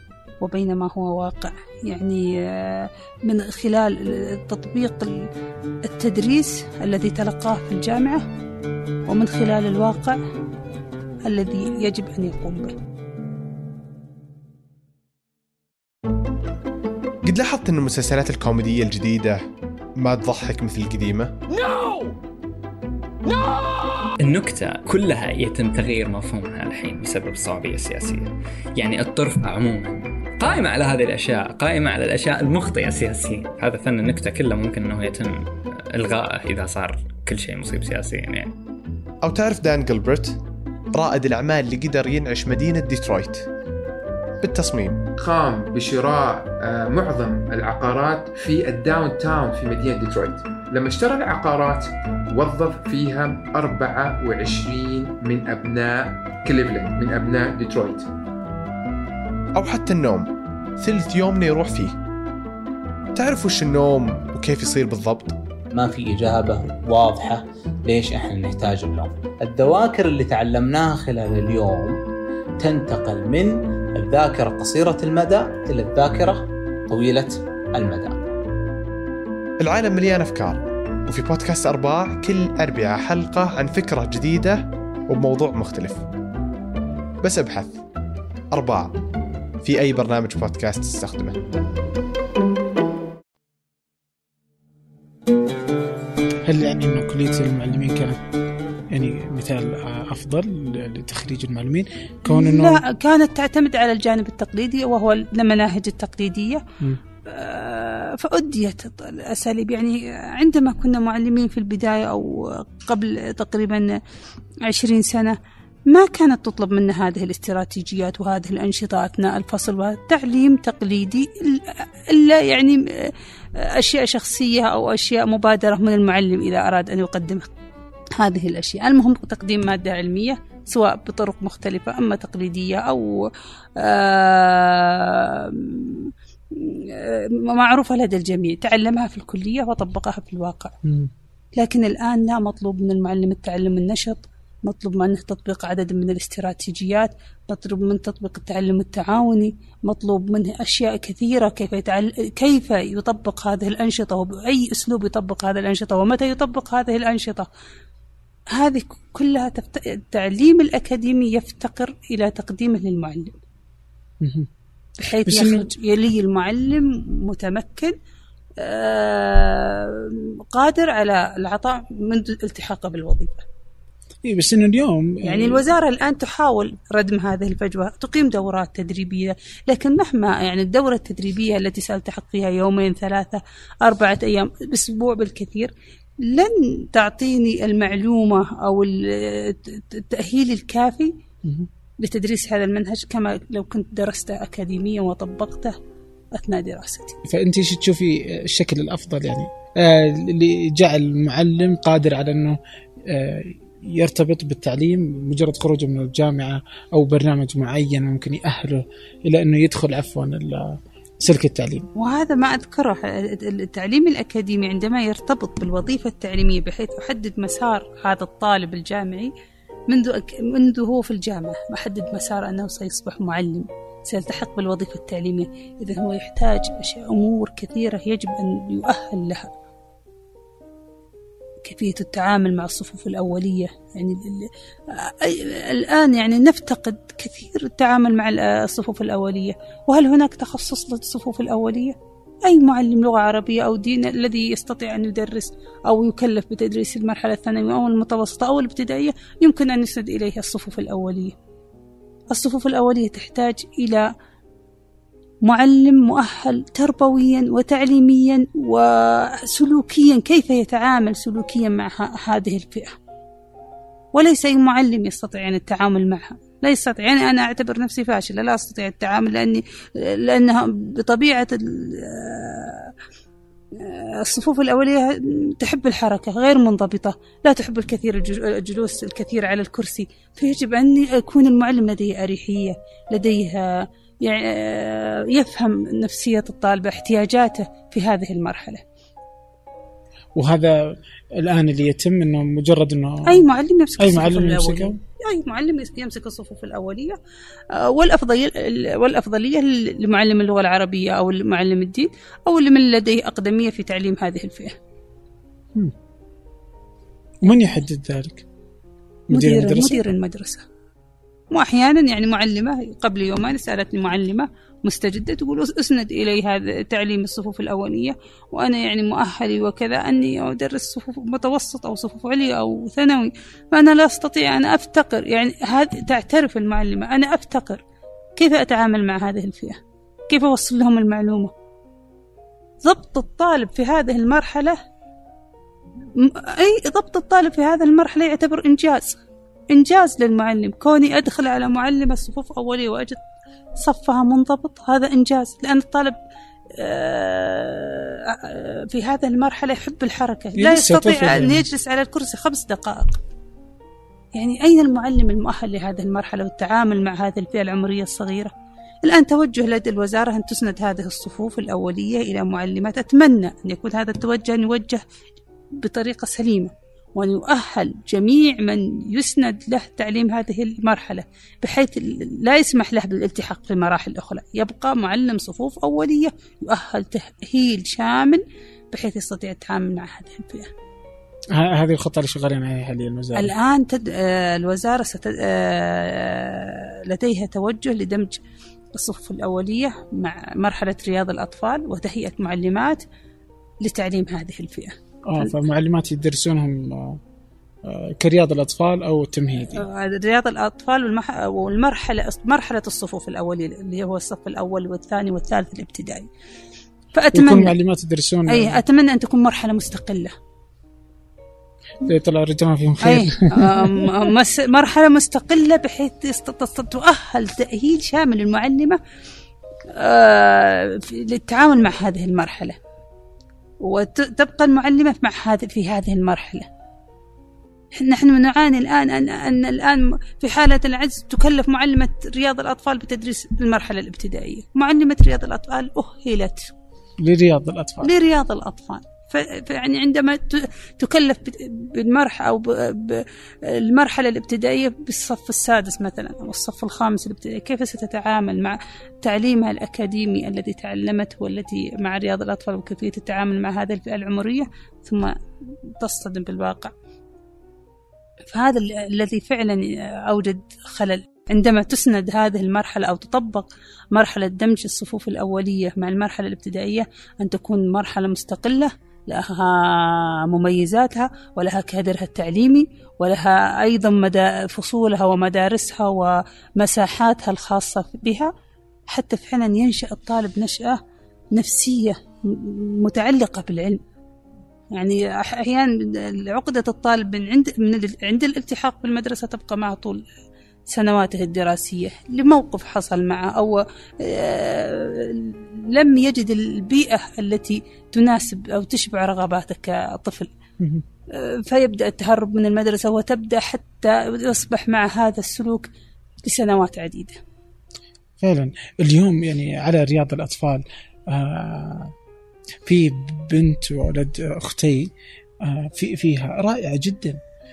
وبين ما هو واقع. يعني آه، من خلال تطبيق التدريس الذي تلقاه في الجامعة ومن خلال الواقع الذي يجب أن يقوم به قد لاحظت أن المسلسلات الكوميدية الجديدة ما تضحك مثل القديمة؟ no! No! النكتة كلها يتم تغيير مفهومها الحين بسبب الصعوبية السياسية يعني الطرف عموما قائمة على هذه الأشياء قائمة على الأشياء المخطئة سياسيا هذا فن النكتة كله ممكن أنه يتم إلغائه إذا صار كل شيء مصيب سياسيا يعني. أو تعرف دان جلبرت رائد الأعمال اللي قدر ينعش مدينة ديترويت. بالتصميم. قام بشراء آه، معظم العقارات في الداون تاون في مدينة ديترويت. لما اشترى العقارات وظف فيها 24 من أبناء كليفلاند من أبناء ديترويت. أو حتى النوم. ثلث يومنا يروح فيه. تعرف وش النوم وكيف يصير بالضبط؟ ما في إجابة واضحة ليش إحنا نحتاج النوم. الذواكر اللي تعلمناها خلال اليوم تنتقل من الذاكرة قصيرة المدى إلى الذاكرة طويلة المدى. العالم مليان أفكار وفي بودكاست أرباع كل أربعة حلقة عن فكرة جديدة وبموضوع مختلف. بس أبحث. أرباع. في أي برنامج بودكاست تستخدمه. هل يعني أنه كلية المعلمين كانت يعني مثال أفضل لتخريج المعلمين؟ كون إنه لا كانت تعتمد على الجانب التقليدي وهو المناهج التقليدية. م. آه، فأديت الأساليب. يعني عندما كنا معلمين في البداية أو قبل تقريبا عشرين سنة ما كانت تطلب منا هذه الاستراتيجيات وهذه الأنشطة أثناء الفصل وتعليم تقليدي إلا يعني أشياء شخصية أو أشياء مبادرة من المعلم إذا أراد أن يقدم هذه الأشياء. المهم تقديم مادة علمية سواء بطرق مختلفة أما تقليدية أو آه معروفة لدى الجميع. تعلمها في الكلية وطبقها في الواقع. لكن الآن لا مطلوب من المعلم التعلم النشط مطلوب منه تطبيق عدد من الاستراتيجيات مطلوب من تطبيق التعلم التعاوني مطلوب منه أشياء كثيرة كيف يتعل... كيف يطبق هذه الأنشطة وبأي أسلوب يطبق هذه الأنشطة ومتى يطبق هذه الأنشطة. هذه كلها تفت... التعليم الأكاديمي يفتقر إلى تقديمه للمعلم. بحيث يخرج يلي المعلم متمكن آه قادر على العطاء منذ التحاقه بالوظيفة. إي بس إنه اليوم يعني الوزارة الآن تحاول ردم هذه الفجوة، تقيم دورات تدريبية، لكن مهما يعني الدورة التدريبية التي سالتحق فيها يومين ثلاثة أربعة أيام أسبوع بالكثير لن تعطيني المعلومة أو التأهيل الكافي لتدريس هذا المنهج كما لو كنت درسته أكاديميا وطبقته أثناء دراستي. فأنت إيش تشوفي الشكل الأفضل يعني؟ آه اللي جعل المعلم قادر على أنه آه يرتبط بالتعليم مجرد خروجه من الجامعة أو برنامج معين ممكن يأهله إلى أنه يدخل عفوا سلك التعليم. وهذا ما أذكره. التعليم الأكاديمي عندما يرتبط بالوظيفة التعليمية بحيث أحدد مسار هذا الطالب الجامعي منذ منذ هو في الجامعة محدد مسار أنه سيصبح معلم. سيلتحق بالوظيفة التعليمية. إذا هو يحتاج أشياء أمور كثيرة يجب أن يؤهل لها. كيفية التعامل مع الصفوف الأولية. يعني الآن يعني نفتقد كثير التعامل مع الصفوف الأولية. وهل هناك تخصص للصفوف الأولية؟ أي معلم لغة عربية أو دين الذي يستطيع أن يدرس أو يكلف بتدريس المرحلة الثانوية أو المتوسطة أو الابتدائية يمكن أن يسند إليها الصفوف الأولية؟ الصفوف الأولية تحتاج إلى معلم مؤهل تربويا وتعليميا وسلوكيا. كيف يتعامل سلوكيا مع هذه الفئة؟ وليس أي معلم يستطيع أن التعامل معها. لا يستطيع. يعني أنا أعتبر نفسي فاشلة. لا أستطيع التعامل لأني لأنها بطبيعة الصفوف الأولية تحب الحركة غير منضبطة. لا تحب الكثير الجلوس الكثير على الكرسي. فيجب أن يكون المعلم لديه أريحية لديه يفهم نفسية الطالب احتياجاته في هذه المرحلة. وهذا الآن اللي يتم أنه مجرد أنه أي معلم يمسك أي معلم يمسكه؟ أي معلم يمسك الصفوف الأولية. والأفضلية والأفضلية لمعلم اللغة العربية أو معلم الدين أو لمن لديه أقدمية في تعليم هذه الفئة. من يحدد ذلك؟ مدير المدرسة؟ مدير المدرسة. وأحيانا يعني معلمة قبل يومين سألتني معلمة مستجدة تقول أسند إلي هذا تعليم الصفوف الأولية وأنا يعني مؤهلي وكذا أني أدرس صفوف متوسط أو صفوف عليا أو ثانوي فأنا لا أستطيع أن أفتقر يعني هذه تعترف المعلمة أنا أفتقر كيف أتعامل مع هذه الفئة؟ كيف أوصل لهم المعلومة؟ ضبط الطالب في هذه المرحلة أي ضبط الطالب في هذه المرحلة يعتبر إنجاز إنجاز للمعلم. كوني أدخل على معلمة صفوف أولية وأجد صفها منضبط هذا إنجاز. لأن الطالب آه، في هذه المرحلة يحب الحركة. لا يستطيع أن يجلس على الكرسي خمس دقائق. يعني أين المعلم المؤهل لهذه المرحلة والتعامل مع هذه الفئة العمرية الصغيرة؟ الآن توجه لدى الوزارة أن تسند هذه الصفوف الأولية إلى معلمات. أتمنى أن يكون هذا التوجه يوجه بطريقة سليمة. وأن يؤهل جميع من يسند له تعليم هذه المرحلة بحيث لا يسمح له بالالتحاق في المراحل الأخرى. يبقى معلم صفوف أولية يؤهل تأهيل شامل بحيث يستطيع التعامل مع هذه الفئة. هذه الخطة اللي شغالين عليها حاليا الوزارة. الآن تد... آه الوزارة ستد... آه لديها توجه لدمج الصفوف الأولية مع مرحلة رياض الأطفال وتهيئة معلمات لتعليم هذه الفئة. آه فمعلمات يدرسونهم آه، آه، كرياض الأطفال أو تمهيدي آه، رياض الأطفال والمرحلة مرحلة الصفوف الأولية اللي هو الصف الأول والثاني والثالث الابتدائي. فأتمنى يكون معلمات يدرسون أي أتمنى أن تكون مرحلة مستقلة. يطلع رجال فيهم خير. مرحلة مستقلة بحيث تؤهل تأهيل شامل المعلمه للتعامل مع هذه المرحلة. وتبقى المعلمة مع هذه في هذه المرحلة. نحن نعاني الآن أن, أن الآن في حالة العجز تكلف معلمة رياض الأطفال بتدريس المرحلة الابتدائية. معلمة رياض الأطفال أهلت لرياض الأطفال. لرياض الأطفال. فيعني عندما تكلف بالمرحلة أو بالمرحلة الابتدائية بالصف السادس مثلا أو الصف الخامس الابتدائي كيف ستتعامل مع تعليمها الأكاديمي الذي تعلمته والتي مع رياض الأطفال وكيفية التعامل مع هذه الفئة العمرية؟ ثم تصطدم بالواقع. فهذا الذي فعلا أوجد خلل. عندما تسند هذه المرحلة أو تطبق مرحلة دمج الصفوف الأولية مع المرحلة الابتدائية أن تكون مرحلة مستقلة لها مميزاتها ولها كادرها التعليمي ولها أيضا مدى فصولها ومدارسها ومساحاتها الخاصة بها. حتى فعلا ينشأ الطالب نشأة نفسية متعلقة بالعلم. يعني أحيانا عقدة الطالب من عند من عند الالتحاق بالمدرسة تبقى معه طول سنواته الدراسية لموقف حصل معه أو آه، لم يجد البيئة التي تناسب أو تشبع رغباته كطفل. آه، فيبدأ التهرب من المدرسة وتبدأ حتى يصبح مع هذا السلوك لسنوات عديدة. فعلا. اليوم يعني على رياض الأطفال آه، في بنت وولد أختي في فيها رائعة جدا.